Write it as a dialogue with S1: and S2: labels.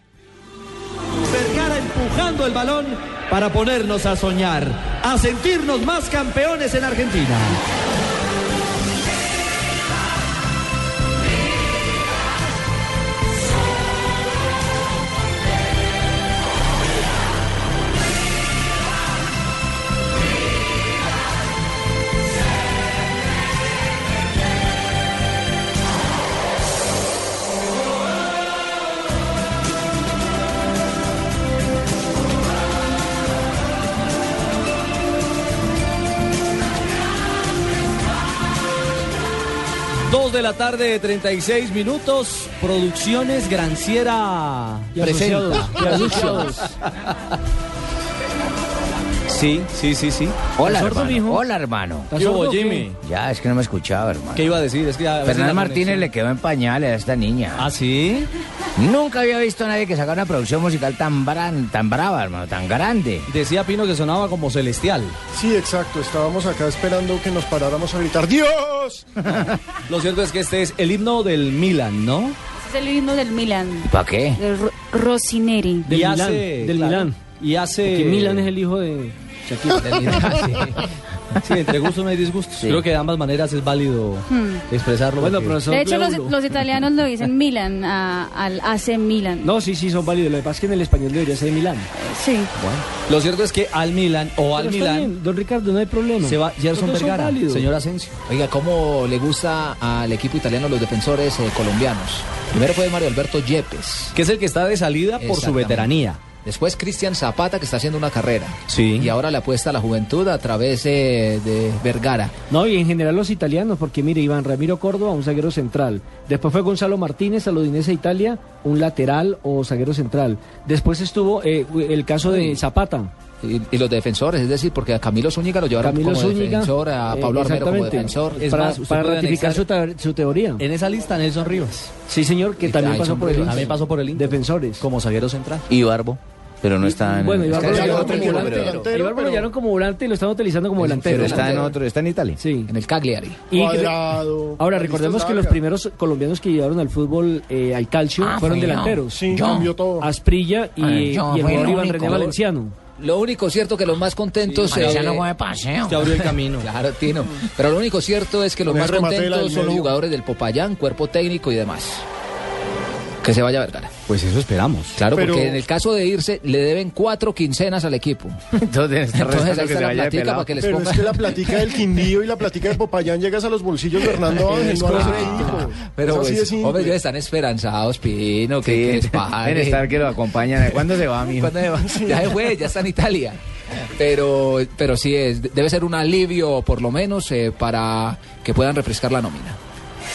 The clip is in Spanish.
S1: Vergara empujando el balón para ponernos a soñar, a sentirnos más campeones en Argentina. Dos de la tarde, 36 minutos, producciones Granciera presenta.
S2: Sí, sí, sí, sí.
S3: Hola,
S1: sordo,
S3: hermano.
S1: mijo?
S3: Hola, hermano.
S1: ¿Qué hubo, sordo, Jimmy?
S3: Ya, es que no me escuchaba, hermano.
S1: ¿Qué iba a decir? Es que a veces la
S3: Fernán Martínez
S1: conexión-
S3: le quedó en pañales a esta niña.
S1: ¿Ah, sí?
S3: Nunca había visto a nadie que sacara una producción musical tan, bran- tan brava, hermano, tan grande.
S1: Decía Pino que sonaba como celestial.
S4: Sí, exacto. Estábamos acá esperando que nos paráramos a gritar ¡Dios!
S1: Lo cierto es que este es el himno del Milan, ¿no?
S5: Es el himno del Milan,
S3: ¿Para qué?
S5: de Ro- Rosineri.
S1: Del
S6: Milán, del Milán.
S1: Y hace...
S6: Que Milan es el hijo de Shakira.
S1: Del Milán, sí. Sí, entre gustos no hay disgustos. Creo que de ambas maneras es válido expresarlo.
S6: Bueno,
S1: porque-
S6: profesor
S5: Hmm. De hecho, los,
S6: Claudio.
S5: los italianos lo dicen Milan, a- al AC Milan.
S6: No, sí, sí, son válidos. Lo que pasa es que en el español debería ser Milán.
S5: Sí.
S1: Lo cierto es que al Milan o al
S6: Pero Pues está
S1: Milan...
S6: bien, don Ricardo, no hay problema.
S1: Se va Gerson
S6: Los dos son
S1: Vergara,
S6: válidos.
S1: señor Asensio.
S2: Oiga, ¿cómo le gusta al equipo italiano los defensores eh, colombianos? Primero fue Mario Alberto Yepes.
S1: Que es el que está de salida por su
S2: Exactamente.
S1: veteranía.
S2: Después Cristian Zapata, que está haciendo una carrera.
S1: Sí.
S2: Y ahora le apuesta a la juventud a través eh, de Vergara.
S6: No, y en general los italianos, porque mire, Iván Ramiro Córdoba, un zaguero central. Después fue Gonzalo Martínez a la Udinese Italia, un lateral o zaguero central. Después estuvo eh, el caso de Zapata.
S2: Y, y los defensores, es decir, porque a Camilo Zúñiga lo llevaron
S6: Camilo
S2: como
S6: Zúñiga.
S2: defensor, a
S6: eh,
S2: Pablo Armero como
S6: exactamente,
S2: defensor.
S1: Es
S6: para
S1: más, usted
S6: para
S1: puede Eh,
S6: ratificar su, te- su teoría.
S1: En esa lista, Nelson Rivas.
S6: Sí, señor, que
S2: Y
S6: también
S2: Tyson
S6: pasó por el
S2: Rivas.
S6: Inter.
S1: También pasó por el Inter.
S6: Defensores.
S1: Como zaguero central.
S3: Y Barbo, pero no está en... este
S6: Bueno, Iván
S2: que
S6: lo
S2: ya
S6: llevaron
S2: lo
S6: como
S2: tengo,
S6: volante.
S2: pero-
S4: delantero,
S6: Iván lo
S4: pero-
S6: llevaron como volante y lo están utilizando como delantero.
S3: Pero está en otro, está en Italia.
S6: Sí.
S2: En el Cagliari.
S6: Y-
S4: Cuadrado,
S6: ahora,
S4: Risto
S6: recordemos que los
S4: Saca.
S6: primeros colombianos que llevaron al fútbol eh, al calcio
S3: Ah,
S6: fueron
S3: fui yo.
S6: delanteros.
S4: Sí, cambió todo.
S6: Asprilla y,
S3: Ay, yo
S6: y el
S3: fui el
S6: jugador Iván
S3: único.
S6: René Valenciano.
S2: Lo único cierto que los más contentos... eh,
S3: Marciano fue de paseo.
S1: Te abrió el camino.
S2: Claro, Tino. Pero lo único cierto es que los
S4: Me
S2: más
S4: rematé la del
S2: contentos son los
S4: medio.
S2: jugadores del Popayán, cuerpo técnico y demás. Que se vaya Vergara.
S1: Pues eso esperamos.
S2: Claro,
S4: Pero-
S2: porque en el caso de irse, le deben cuatro quincenas al equipo.
S3: Entonces, está
S2: Entonces
S3: rezando
S2: ahí
S3: que
S2: está
S3: se
S2: la
S3: vaya de
S2: platica
S3: pelado.
S2: para que les
S4: Pero
S2: ponga.
S4: es que la platica del Quindío y la platica de Popayán llegas a los bolsillos de Hernando Ángel, no a los del equipo.
S2: Pero
S4: Es así de
S2: pues,
S4: simple.
S2: hombre, ellos están esperanzados, Pino, que, que les paguen.
S3: Deben estar que lo acompañan. ¿Cuándo se va, mijo?
S2: ¿Cuándo se va? Ya se fue, ya está en Italia. Pero, pero sí es, debe ser un alivio, por lo menos, eh, para que puedan refrescar la nómina.